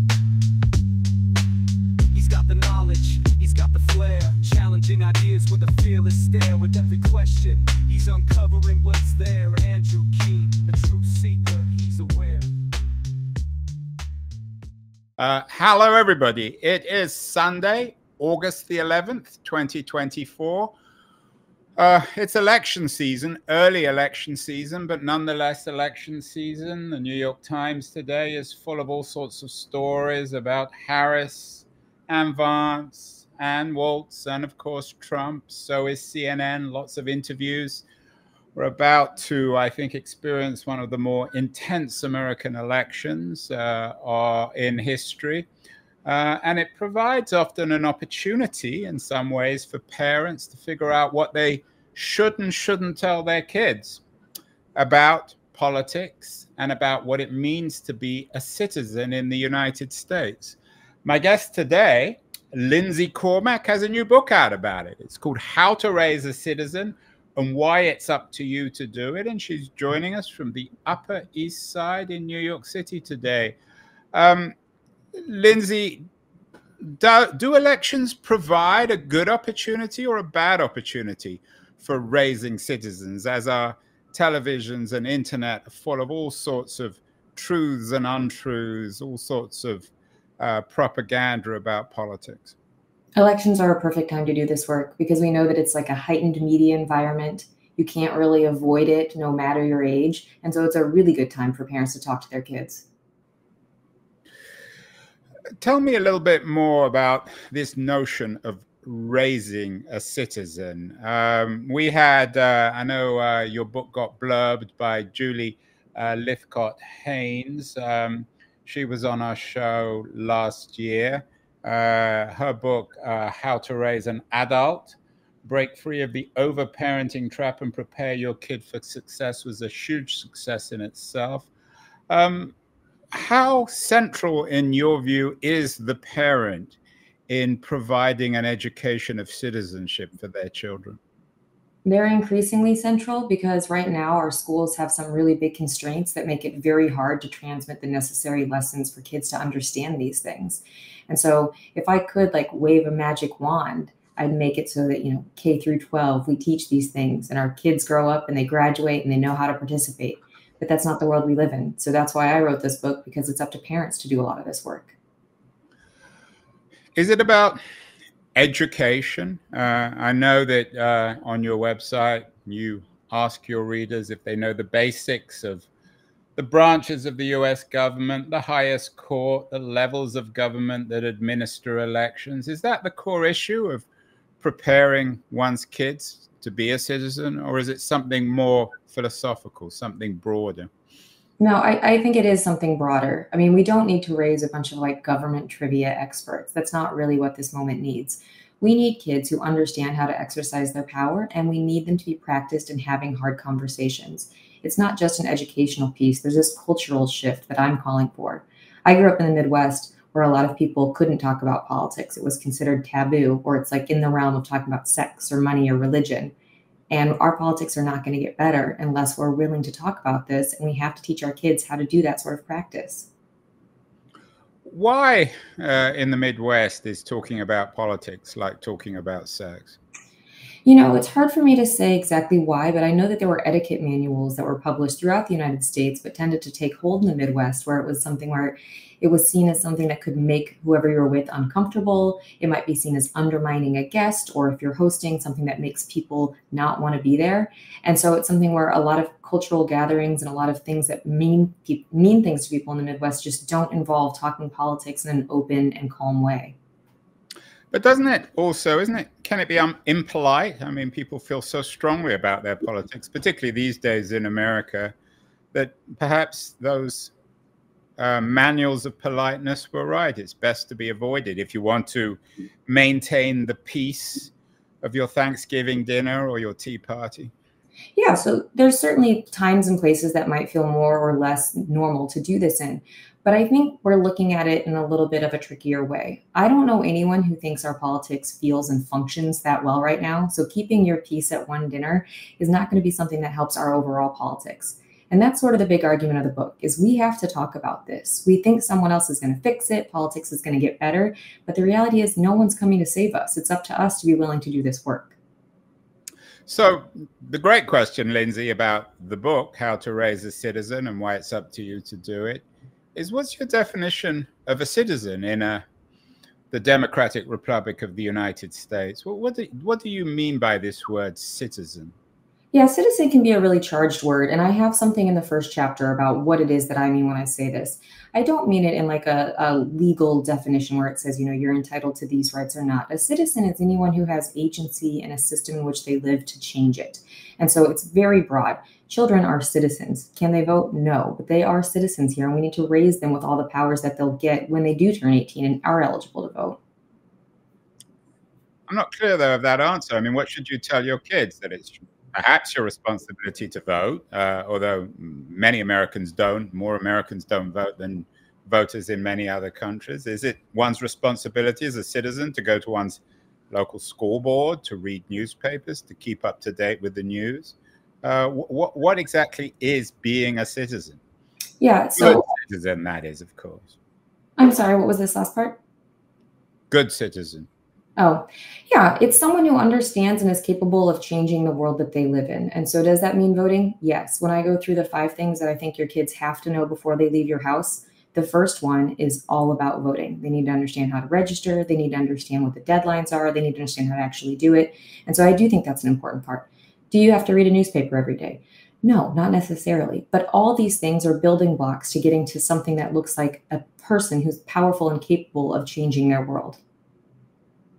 With a fearless stare. With every question, he's uncovering what's there. Andrew Keen, a truth seeker, he's aware. Uh, hello, everybody. It is Sunday, August the 11th, 2024. Uh, it's election season, early election season, but nonetheless election season. The New York Times today is full of all sorts of stories about Harris and Vance and Walz and, of course, Trump. So is CNN, lots of interviews. We're about to, I think, experience one of the more intense American elections uh, in history. Uh, and it provides often an opportunity in some ways for parents to figure out what they should and shouldn't tell their kids about politics and about what it means to be a citizen in the United States. My guest today, Lindsey Cormack, has a new book out about it. It's called How to Raise a Citizen and Why It's Up to You to Do It. And she's joining us from the Upper East Side in New York City today. Um, Lindsey, do, do, elections provide a good opportunity or a bad opportunity for raising citizens as our televisions and internet are full of all sorts of truths and untruths, all sorts of uh, propaganda about politics? Elections are a perfect time to do this work because we know that it's like a heightened media environment. You can't really avoid it no matter your age. And so it's a really good time for parents to talk to their kids tell me a little bit more about this notion of raising a citizen. Um, we had, uh, I know uh, your book got blurbed by Julie uh, Lythcott Haims. Um, she was on our show last year. Uh, her book, uh, How to Raise an Adult Break Free of the Overparenting Trap and Prepare Your Kid for Success, was a huge success in itself. Um, how central, in your view, is the parent in providing an education of citizenship for their children? They're increasingly central because right now our schools have some really big constraints that make it very hard to transmit the necessary lessons for kids to understand these things. And so if I could like wave a magic wand, I'd make it so that, you know, K through 12, we teach these things and our kids grow up and they graduate and they know how to participate but that's not the world we live in. So that's why I wrote this book because it's up to parents to do a lot of this work. Is it about education? Uh, I know that uh, on your website you ask your readers if they know the basics of the branches of the US government, the highest court, the levels of government that administer elections. Is that the core issue of preparing one's kids to be a citizen, or is it something more philosophical, something broader? No, I, I, think it is something broader. I mean, we don't need to raise a bunch of like government trivia experts. That's not really what this moment needs. We need kids who understand how to exercise their power, and we need them to be practiced in having hard conversations. It's not just an educational piece, there's this cultural shift that I'm calling for. I grew up in the Midwest where a lot of people couldn't talk about politics. It was considered taboo, or it's like in the realm of talking about sex or money or religion. And our politics are not going to get better unless we're willing to talk about this. And we have to teach our kids how to do that sort of practice. Why uh, in the Midwest is talking about politics like talking about sex? You know, it's hard for me to say exactly why, but I know that there were etiquette manuals that were published throughout the United States, but tended to take hold in the Midwest, where it was something where it was seen as something that could make whoever you're with uncomfortable. It might be seen as undermining a guest, or if you're hosting, something that makes people not want to be there. And so it's something where a lot of cultural gatherings and a lot of things that mean mean things to people in the Midwest just don't involve talking politics in an open and calm way. But doesn't it also, isn't it, can it be um, impolite? I mean, people feel so strongly about their politics, particularly these days in America, that perhaps those uh, manuals of politeness were right. It's best to be avoided if you want to maintain the peace of your Thanksgiving dinner or your tea party? Yeah, so there's certainly times and places that might feel more or less normal to do this in. But I think we're looking at it in a little bit of a trickier way. I don't know anyone who thinks our politics feels and functions that well right now. So keeping your peace at one dinner is not going to be something that helps our overall politics. And that's sort of the big argument of the book is we have to talk about this. We think someone else is going to fix it, politics is going to get better, but the reality is no one's coming to save us. It's up to us to be willing to do this work. So, the great question, Lindsey, about the book, How to Raise a Citizen and why it's up to you to do it, is what's your definition of a citizen in a the Democratic Republic of the United States? What, what, do, what do you mean by this word citizen? Yeah, citizen can be a really charged word. And I have something in the first chapter about what it is that I mean when I say this. I don't mean it in like a, a, legal definition where it says, you know, you're entitled to these rights or not. A citizen is anyone who has agency in a system in which they live to change it. And so it's very broad. Children are citizens. Can they vote? No, but they are citizens here, and we need to raise them with all the powers that they'll get when they do turn 18 and are eligible to vote. I'm not clear though of that answer. I mean, what should you tell your kids that it's perhaps your responsibility to vote, uh, although many Americans don't. More Americans don't vote than voters in many other countries. Is it one's responsibility as a citizen to go to one's local school board, to read newspapers, to keep up to date with the news? Uh, what, what exactly is being a citizen? Yeah, so good citizen that is, of course. I'm sorry, what was this last part? Good citizen. Oh, yeah. It's someone who understands and is capable of changing the world that they live in. And so, does that mean voting? Yes. When I go through the five things that I think your kids have to know before they leave your house, the first one is all about voting. They need to understand how to register, they need to understand what the deadlines are, they need to understand how to actually do it. And so, I do think that's an important part. Do you have to read a newspaper every day? No, not necessarily. But all these things are building blocks to getting to something that looks like a person who's powerful and capable of changing their world